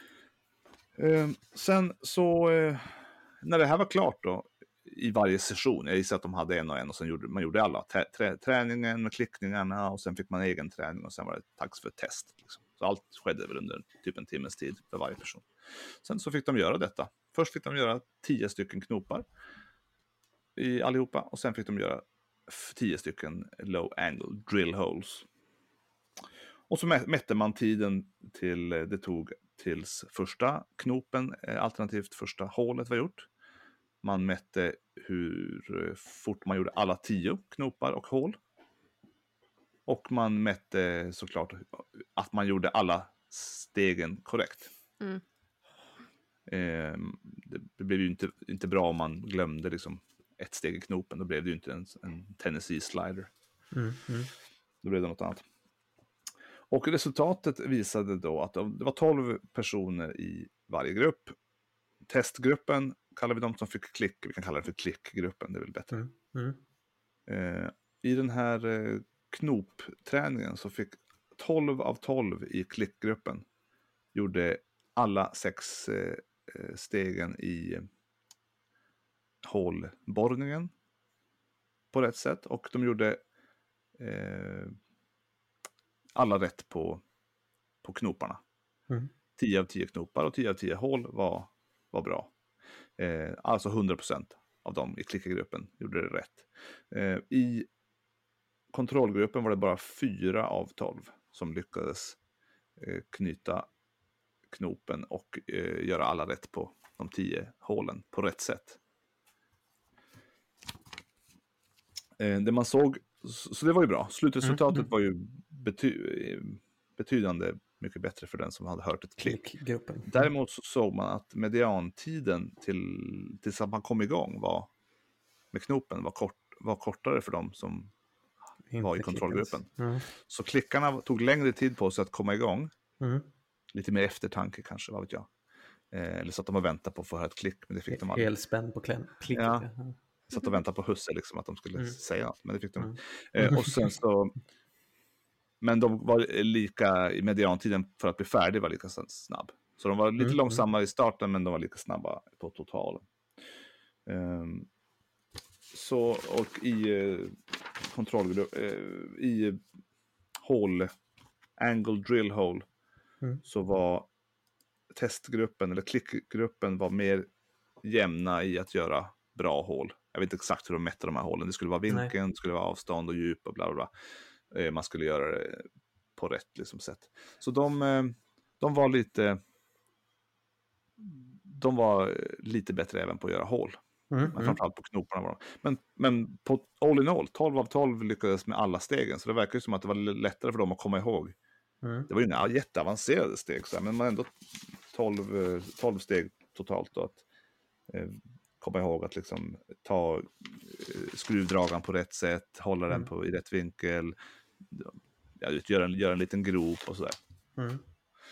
Eh, sen så, eh, när det här var klart då, i varje session, jag gissar att de hade en och en och sen gjorde man gjorde alla. Trä, trä, träningen med klickningarna och sen fick man egen träning och sen var det dags för test. Liksom. Så allt skedde väl under typ en timmes tid för varje person. Sen så fick de göra detta. Först fick de göra tio stycken knopar i allihopa och sen fick de göra f- tio stycken low angle drill holes. Och så mätte man tiden till eh, det tog tills första knopen, eh, alternativt första hålet var gjort. Man mätte hur eh, fort man gjorde alla tio knopar och hål. Och man mätte såklart att man gjorde alla stegen korrekt. Mm. Eh, det, det blev ju inte, inte bra om man glömde liksom ett steg i knopen. Då blev det ju inte en, en Tennessee slider. Mm, mm. Då blev det något annat. Och resultatet visade då att det var 12 personer i varje grupp. Testgruppen kallar vi dem som fick klick, vi kan kalla det för klickgruppen, det är väl bättre. Mm, mm. Eh, I den här eh, knopträningen så fick 12 av 12 i klickgruppen gjorde alla sex eh, eh, stegen i hålborrningen på rätt sätt och de gjorde eh, alla rätt på, på knoparna. Mm. 10 av 10 knopar och 10 av 10 hål var, var bra. Eh, alltså 100% av dem i klickargruppen gjorde det rätt. Eh, I kontrollgruppen var det bara 4 av 12 som lyckades eh, knyta knopen och eh, göra alla rätt på de 10 hålen på rätt sätt. Eh, det man såg, så så det var ju bra. Slutresultatet Mm. var ju bety betydande mycket bättre för den som hade hört ett klick. Klickgruppen. Däremot så såg man att mediantiden till, tills att man kom igång var, med knopen var, kort, var kortare för dem som Inte var i kontrollgruppen. Mm. Så klickarna tog längre tid på sig att komma igång. Mm. Lite mer eftertanke kanske, vad vet jag. Eh, eller så att de och väntade på att få höra ett klick, men det fick de aldrig. Helspänn på kläm. Klick. Ja. Satt och väntade på husse, liksom, att de skulle Mm. säga något, men det fick de Mm. eh, Och sen så... Men de var lika, i mediantiden för att bli färdig var lika snabb. Så de var lite Mm, långsammare i starten, men de var lika snabba på totalen. Ehm, så, och i eh, kontrollgrupp, eh, i hål, angle drill hole, Mm. så var testgruppen, eller klickgruppen, var mer jämna i att göra bra hål. Jag vet inte exakt hur de mätte de här hålen. Det skulle vara Nej. vinkeln, det skulle vara avstånd och djup och bla bla bla. Eh, Man skulle göra det på rätt liksom, sätt. Så de, eh, de var lite... De var lite bättre även på att göra hål. Mm. Men Mm. framförallt på knoparna var de. Men, men på all in all, 12 av 12 lyckades med alla stegen. Så det verkar ju som att det var lättare för dem att komma ihåg. Mm. Det var ju inga jätteavancerade steg, så här, men man ändå 12, eh, 12 steg totalt. Då, att eh, komma ihåg att liksom ta eh, skruvdragaren på rätt sätt, hålla den Mm. på, i rätt vinkel, ja, göra, en, göra en liten grop och sådär. Mm.